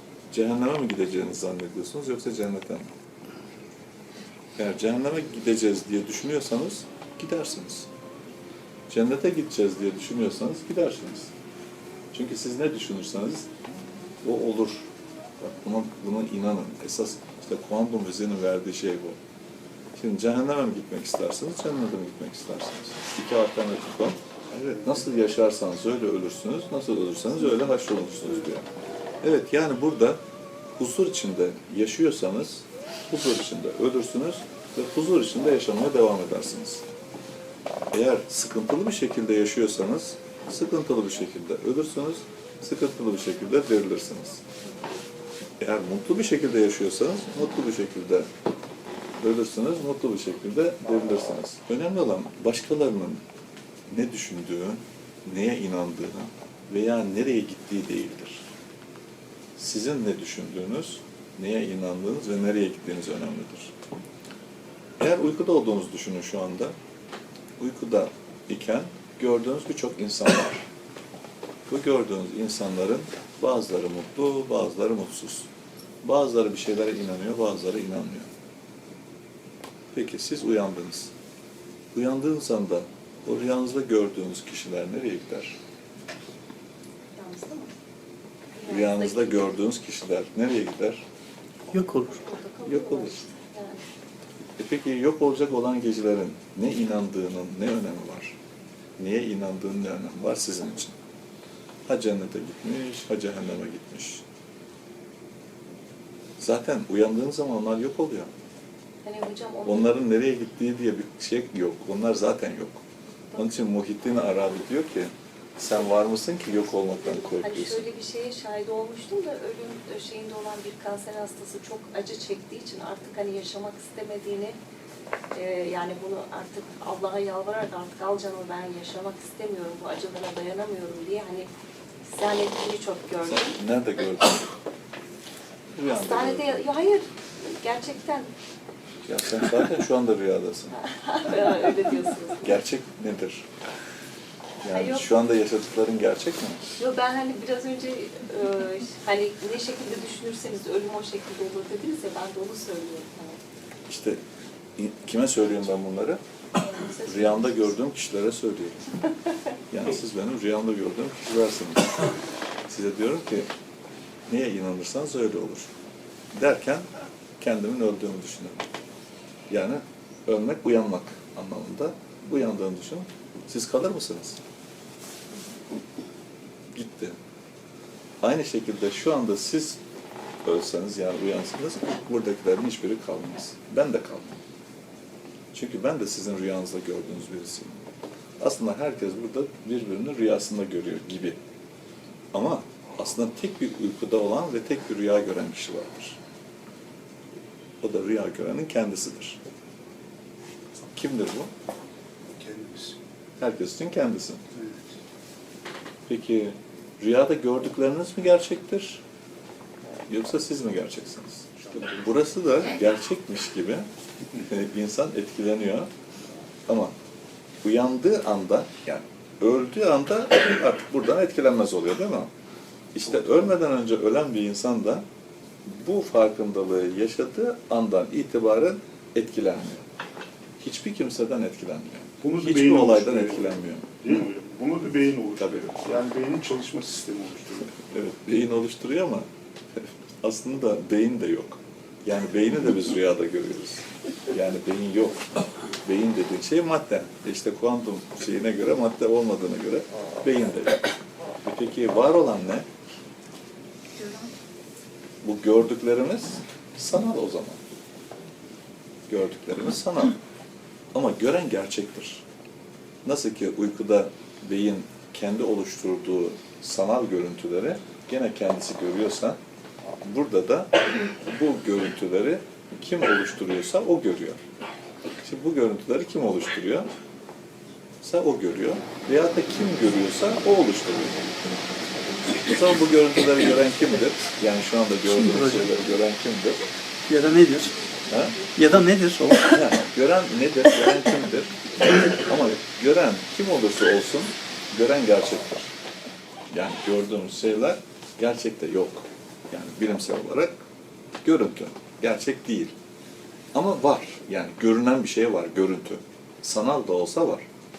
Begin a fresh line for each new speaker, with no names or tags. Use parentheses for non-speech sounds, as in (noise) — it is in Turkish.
cehenneme mi gideceğinizi zannediyorsunuz yoksa cennete mi? Eğer cehenneme gideceğiz diye düşünüyorsanız gidersiniz. Cennete gideceğiz diye düşünüyorsanız gidersiniz. Çünkü siz ne düşünürseniz o olur. Bak buna, buna inanın. Esas işte kuantum fiziğinin verdiği şey bu. Şimdi cehenneme mi gitmek istersiniz, cennete mi gitmek istersiniz? İki alternatif var. Evet, nasıl yaşarsanız öyle ölürsünüz, nasıl ölürseniz öyle haşrolursunuz diyor. Evet, yani burada huzur içinde yaşıyorsanız, huzur içinde ölürsünüz ve huzur içinde yaşamaya devam edersiniz. Eğer sıkıntılı bir şekilde yaşıyorsanız, sıkıntılı bir şekilde ölürsünüz, sıkıntılı bir şekilde dirilirsiniz. Eğer mutlu bir şekilde yaşıyorsanız, mutlu bir şekilde ölürsünüz, mutlu bir şekilde dirilirsiniz. Önemli olan başkalarının ne düşündüğü, neye inandığı veya nereye gittiği değildir. Sizin ne düşündüğünüz, neye inandığınız ve nereye gittiğiniz önemlidir. Eğer uykuda olduğunuzu düşünün şu anda. Uykuda iken gördüğünüz birçok insan var. Bu gördüğünüz insanların bazıları mutlu, bazıları mutsuz. Bazıları bir şeylere inanıyor, bazıları inanmıyor. Peki siz uyandınız. Uyandığınız anda o rüyanızda gördüğünüz kişiler nereye gider? Rüyanızda gördüğünüz kişiler nereye gider?
Yok olur.
Yok olur. E peki yok olacak olan gecelerin ne inandığının ne önemi var? Neye inandığının ne önemi var sizin için? Ha cennete gitmiş, ha cehenneme gitmiş. Zaten uyandığınız zaman onlar yok oluyor.
hani hocam onu
Onların nereye gittiği diye bir şey yok. Onlar zaten yok. Onun için Muhittin Arabi diyor ki, sen var mısın ki yok olmaktan
Hani
korkuyorsun?
şöyle bir şeye şahit olmuştum da ölüm şeyinde olan bir kanser hastası çok acı çektiği için artık hani yaşamak istemediğini e, yani bunu artık Allah'a yalvararak artık al canımı ben yaşamak istemiyorum bu acılara dayanamıyorum diye hani isyan ettiğini çok gördüm.
Sen nerede gördün? (clears throat) Rüyanda
Hastanede ya hayır gerçekten
Ya sen zaten şu anda rüyadasın. (laughs)
öyle diyorsunuz.
Gerçek nedir? Yani
yok.
şu anda yaşadıkların gerçek mi?
Yo ben hani biraz önce e, hani ne şekilde düşünürseniz ölüm o şekilde olur dediniz ya ben de onu söylüyorum. Hani.
İşte kime söylüyorum ben bunları? Rüyamda gördüğüm kişilere söylüyorum. Yani siz benim rüyamda gördüğüm kişilersiniz. Size diyorum ki neye inanırsanız öyle olur. Derken kendimin öldüğümü düşünüyorum. Yani ölmek uyanmak anlamında uyandığını düşünün. Siz kalır mısınız? Gitti. Aynı şekilde şu anda siz ölseniz yani uyansınız buradakilerin hiçbiri kalmaz. Ben de kalmam. Çünkü ben de sizin rüyanızda gördüğünüz birisiyim. Aslında herkes burada birbirini rüyasında görüyor gibi. Ama aslında tek bir uykuda olan ve tek bir rüya gören kişi vardır. O da rüya görenin kendisidir. Kimdir bu?
Kendimiz.
Herkes için kendisi.
Evet.
Peki rüyada gördükleriniz mi gerçektir? Yoksa siz mi gerçeksiniz? Burası da gerçekmiş gibi (laughs) insan etkileniyor. Ama uyandığı anda yani öldüğü anda artık buradan etkilenmez oluyor değil mi? İşte ölmeden önce ölen bir insan da bu farkındalığı yaşadığı andan itibaren etkilenmiyor. Hiçbir kimseden etkilenmiyor. Hiçbir olaydan etkilenmiyor.
Değil mi? Bunu da beyin oluşturuyor.
Tabii.
Yani beynin çalışma sistemi oluşturuyor.
Evet, beyin oluşturuyor ama (laughs) aslında beyin de yok. Yani beyni de biz rüyada görüyoruz. Yani beyin yok. Beyin dediğin şey madde. İşte kuantum şeyine göre madde olmadığına göre beyin de yok. E Peki var olan ne? Bu gördüklerimiz sanal o zaman. Gördüklerimiz sanal. Ama gören gerçektir. Nasıl ki uykuda beyin kendi oluşturduğu sanal görüntüleri gene kendisi görüyorsa, burada da bu görüntüleri kim oluşturuyorsa o görüyor. Şimdi bu görüntüleri kim oluşturuyor? Sa o görüyor. Veyahut da kim görüyorsa o oluşturuyor. Zaman bu görüntüleri gören kimdir? Yani şu anda gördüğümüz şeyleri gören kimdir?
Ya da nedir?
Ha?
Ya da nedir o?
Ha, gören nedir? Gören kimdir? Ama gören kim olursa olsun gören gerçektir. Yani gördüğümüz şeyler gerçekte yok. Yani bilimsel olarak görüntü. Gerçek değil. Ama var. Yani görünen bir şey var, görüntü. Sanal da olsa var.